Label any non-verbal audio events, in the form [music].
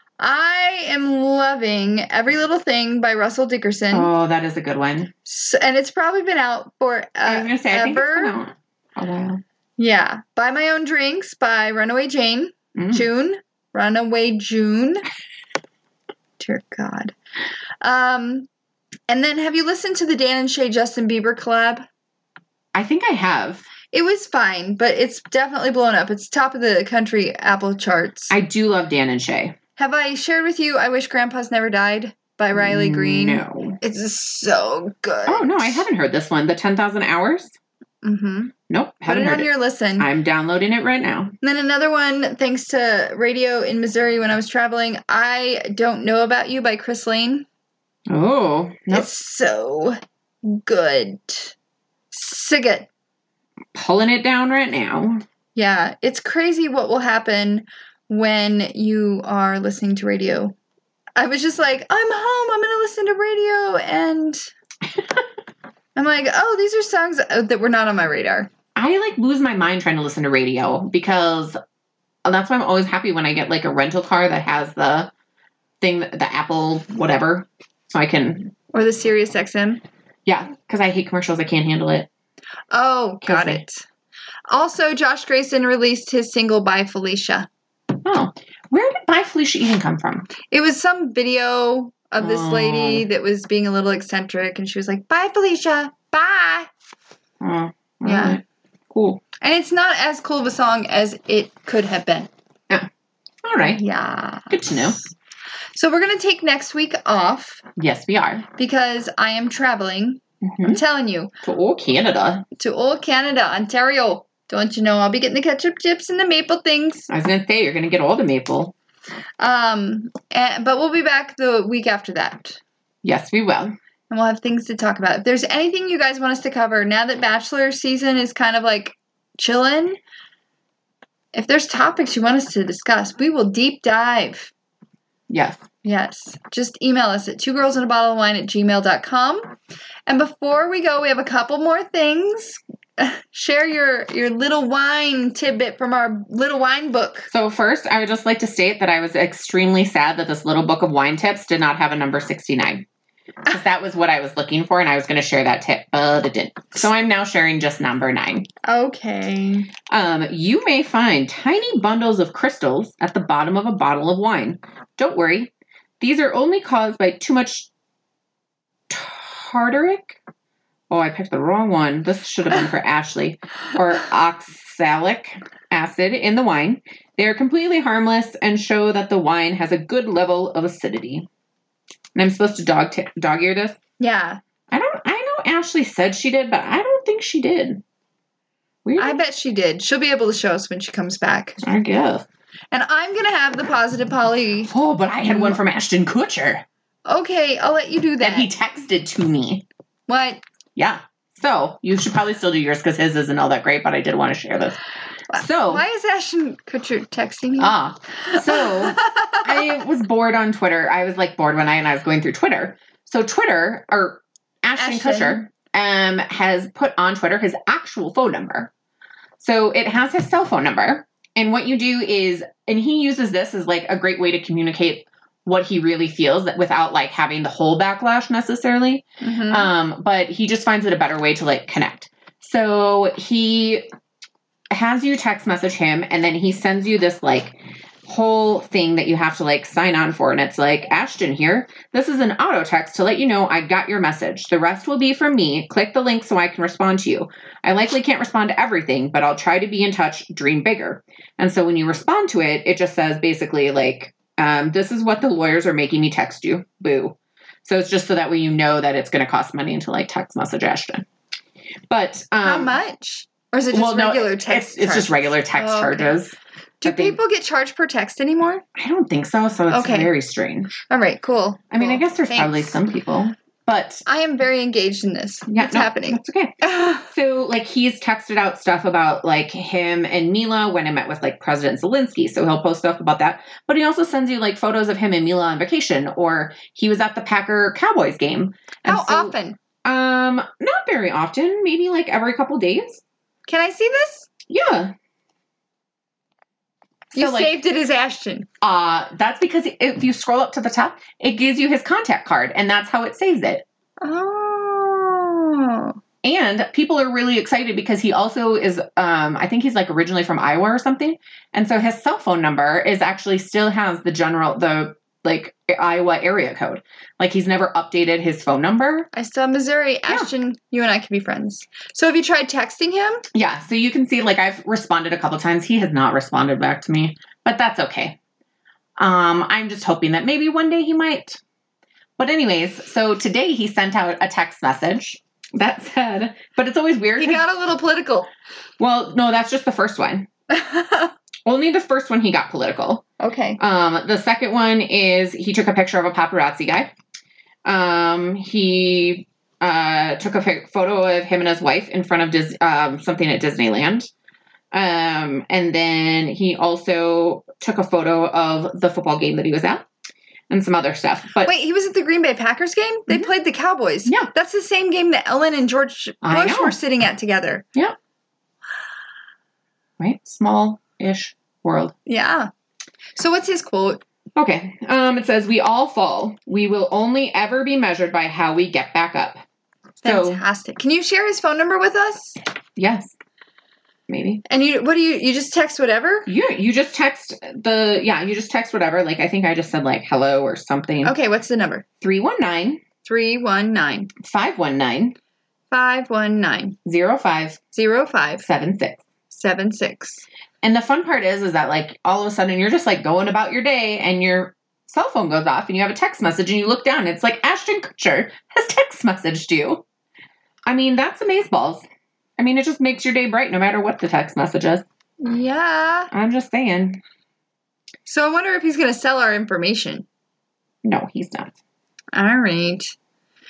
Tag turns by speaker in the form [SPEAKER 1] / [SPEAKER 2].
[SPEAKER 1] I am loving Every Little Thing by Russell Dickerson.
[SPEAKER 2] Oh, that is a good one.
[SPEAKER 1] S- and it's probably been out for
[SPEAKER 2] I was
[SPEAKER 1] uh,
[SPEAKER 2] going to say, I think it's been out a while.
[SPEAKER 1] yeah. Buy My Own Drinks by Runaway Jane.
[SPEAKER 2] Mm.
[SPEAKER 1] June. Runaway June. Dear God. Um, And then have you listened to the Dan and Shay Justin Bieber collab?
[SPEAKER 2] I think I have.
[SPEAKER 1] It was fine, but it's definitely blown up. It's top of the country Apple charts.
[SPEAKER 2] I do love Dan and Shay.
[SPEAKER 1] have I shared with you I Wish Grandpa's Never Died by Riley Green?
[SPEAKER 2] Mm, No.
[SPEAKER 1] It's so good.
[SPEAKER 2] Oh no, I haven't heard this one. The ten thousand hours.
[SPEAKER 1] Mm-hmm.
[SPEAKER 2] Nope,
[SPEAKER 1] Put
[SPEAKER 2] haven't
[SPEAKER 1] it
[SPEAKER 2] heard
[SPEAKER 1] on
[SPEAKER 2] it.
[SPEAKER 1] your listen.
[SPEAKER 2] I'm downloading it right now.
[SPEAKER 1] And then another one, thanks to radio in Missouri when I was traveling, I Don't Know About You by Chris Lane.
[SPEAKER 2] Oh, nope.
[SPEAKER 1] It's so good. So good.
[SPEAKER 2] pulling it down right now.
[SPEAKER 1] Yeah, it's crazy what will happen when you are listening to radio. I was just like, I'm home, I'm going to listen to radio. And I'm like, oh, these are songs uh, that were not on my radar.
[SPEAKER 2] I like lose my mind trying to listen to radio because that's why I'm always happy when I get like a rental car that has the thing, the Apple whatever, so I can.
[SPEAKER 1] Or the Sirius XM.
[SPEAKER 2] Yeah, because I hate commercials. I can't handle it.
[SPEAKER 1] Oh,
[SPEAKER 2] Kills
[SPEAKER 1] got
[SPEAKER 2] me.
[SPEAKER 1] it. Also, Josh Grayson released his single by Felicia.
[SPEAKER 2] Oh, where did my Felicia even come from?
[SPEAKER 1] It was some video of this
[SPEAKER 2] Oh.
[SPEAKER 1] lady that was being a little eccentric, and she was like, Bye, Felicia. Bye.
[SPEAKER 2] Oh,
[SPEAKER 1] Yeah.
[SPEAKER 2] alright. cool.
[SPEAKER 1] And it's not as cool of a song as it could have been.
[SPEAKER 2] All right,
[SPEAKER 1] Yeah.
[SPEAKER 2] good to know.
[SPEAKER 1] So we're going to take next week off
[SPEAKER 2] Yes, we are
[SPEAKER 1] because I am traveling.
[SPEAKER 2] Mhm.
[SPEAKER 1] I'm telling you,
[SPEAKER 2] to all Canada.
[SPEAKER 1] to old Canada, Ontario. Don't you know I'll be getting the ketchup chips and the maple things.
[SPEAKER 2] I was gonna say you're gonna get all the maple.
[SPEAKER 1] Um, and, but we'll be back the week after that.
[SPEAKER 2] Yes, we will.
[SPEAKER 1] and we'll have things to talk about. If there's anything you guys want us to cover now that bachelor season is kind of like chillin', if there's topics you want us to discuss, we will deep dive.
[SPEAKER 2] Yes.
[SPEAKER 1] Yes. Just email us at two girls in a bottle of wine at gmail.com. And before we go, we have a couple more things. [laughs] Share your your little wine tidbit from our little wine book.
[SPEAKER 2] So first, I would just like to state that I was extremely sad that this little book of wine tips did not have a number 69. Because that was what I was looking for, and I was going to share that tip, but it didn't. So I'm now sharing just number nine.
[SPEAKER 1] Okay.
[SPEAKER 2] Um, you may find tiny bundles of crystals at the bottom of a bottle of wine. Don't worry, these are only caused by too much tartaric. Oh, I picked the wrong one. This should have been for Ashley or oxalic acid in the wine. They are completely harmless and show that the wine has a good level of acidity. And I'm supposed to dog t- dog ear this.
[SPEAKER 1] Yeah.
[SPEAKER 2] I don't. I know Ashley said she did, but I don't think she did. Weird.
[SPEAKER 1] I
[SPEAKER 2] I,
[SPEAKER 1] bet she did. She'll be able to show us when she comes back.
[SPEAKER 2] guess.
[SPEAKER 1] And I'm gonna have the positive poly.
[SPEAKER 2] Oh, but I had
[SPEAKER 1] Mm.
[SPEAKER 2] one from Ashton Kutcher
[SPEAKER 1] Okay, I'll let you do that.
[SPEAKER 2] that he texted to me.
[SPEAKER 1] what?
[SPEAKER 2] Yeah. So you should probably still do yours because his isn't all that great. But I did want to share this. So
[SPEAKER 1] Why is Ashton Kutcher texting you?
[SPEAKER 2] ah,
[SPEAKER 1] [laughs]
[SPEAKER 2] so I was bored on Twitter. I was like bored one night and I was going through Twitter. So Twitter or Ashton,
[SPEAKER 1] Ashton.
[SPEAKER 2] Kutcher um has put on Twitter his actual phone number. So it has his cell phone number. And what you do is and he uses this as like a great way to communicate what he really feels that without like having the whole backlash necessarily.
[SPEAKER 1] Mhm.
[SPEAKER 2] Um, but he just finds it a better way to like connect. So he has you text message him and then he sends you this like whole thing that you have to like sign on for. And it's like, Ashton here, this is an auto text to let you know I got your message. The rest will be from me. Click the link so I can respond to you. I likely can't respond to everything, but I'll try to be in touch, dream bigger. And so when you respond to it, it just says basically like, um, this is what the lawyers are making me text you. Boo. So it's just so that way you know that it's going to cost money to like text message Ashton. But um,
[SPEAKER 1] How much? Or is it just
[SPEAKER 2] well, no,
[SPEAKER 1] regular text?
[SPEAKER 2] it's, it's just
[SPEAKER 1] charges?
[SPEAKER 2] regular text
[SPEAKER 1] Oh, okay.
[SPEAKER 2] charges.
[SPEAKER 1] Do
[SPEAKER 2] I think-
[SPEAKER 1] people get charged per text anymore?
[SPEAKER 2] I don't think so. So it's
[SPEAKER 1] Okay.
[SPEAKER 2] very strange.
[SPEAKER 1] All right, cool.
[SPEAKER 2] I mean, I
[SPEAKER 1] Cool.
[SPEAKER 2] guess there's
[SPEAKER 1] Thanks.
[SPEAKER 2] probably some people, but
[SPEAKER 1] I am very engaged in this.
[SPEAKER 2] yeah,
[SPEAKER 1] it's
[SPEAKER 2] no, [laughs]
[SPEAKER 1] happening. [sighs]
[SPEAKER 2] That's okay. So, like, he's texted out stuff about like him and Mila when I met with like President Zelensky. So he'll post stuff about that. But he also sends you like photos of him and Mila on vacation, or he was at the Packer Cowboys game. And
[SPEAKER 1] How
[SPEAKER 2] so-
[SPEAKER 1] often?
[SPEAKER 2] Um, not very often. Maybe like every couple days.
[SPEAKER 1] Can I see this?
[SPEAKER 2] Yeah.
[SPEAKER 1] You
[SPEAKER 2] like,
[SPEAKER 1] saved it as Ashton.
[SPEAKER 2] Uh, that's because if you scroll up to the top, it gives you his contact card, and that's how it saves it.
[SPEAKER 1] Oh.
[SPEAKER 2] And people are really excited because he also is, um, I think he's like originally from Iowa or something. And so his cell phone number is actually still has the general, the like Iowa area code. Like he's never updated his phone number.
[SPEAKER 1] I still have Missouri. Ashton, you and I can be friends. So have you tried texting him?
[SPEAKER 2] Yeah, so you can see like I've responded a couple times. He has not responded back to me, but that's okay. Um, I'm just hoping that maybe one day he might. But anyways, so today he sent out a text message that said, but it's always weird.
[SPEAKER 1] He
[SPEAKER 2] 'cause-
[SPEAKER 1] got a little political. [laughs]
[SPEAKER 2] well, no, that's just the first one. Only the first one he got political.
[SPEAKER 1] okay.
[SPEAKER 2] Um, the second one is he took a picture of a paparazzi guy. Um, he uh, took a pic- photo of him and his wife in front of Dis- um, something at Disneyland. Um, and then he also took a photo of the football game that he was at and some other stuff. But
[SPEAKER 1] Wait, he was at the Green Bay Packers game? They
[SPEAKER 2] Mhm.
[SPEAKER 1] played the Cowboys.
[SPEAKER 2] Yeah.
[SPEAKER 1] That's the same game that Ellen and George
[SPEAKER 2] I
[SPEAKER 1] Bush
[SPEAKER 2] know.
[SPEAKER 1] were sitting at together.
[SPEAKER 2] right, small ish world.
[SPEAKER 1] Yeah. So what's his quote?
[SPEAKER 2] Okay. Um, it says, We all fall. We will only ever be measured by how we get back up. So,
[SPEAKER 1] Fantastic. Can you share his phone number with us?
[SPEAKER 2] yes, maybe.
[SPEAKER 1] And you what do you you just text whatever?
[SPEAKER 2] You you just text the yeah, you just text whatever. Like I think I just said like hello or something.
[SPEAKER 1] Okay, what's the number?
[SPEAKER 2] 319
[SPEAKER 1] 319
[SPEAKER 2] 519
[SPEAKER 1] 519
[SPEAKER 2] 0576.
[SPEAKER 1] 0576.
[SPEAKER 2] And the fun part is is that like all of a sudden you're just like going about your day and your cell phone goes off and you have a text message and you look down and it's like Ashton Kutcher has text messaged you. I mean, that's amazeballs. I mean, it just makes your day bright no matter what the text message is.
[SPEAKER 1] Yeah.
[SPEAKER 2] I'm just saying.
[SPEAKER 1] So I wonder if he's going to sell our information.
[SPEAKER 2] No, he's not.
[SPEAKER 1] All right.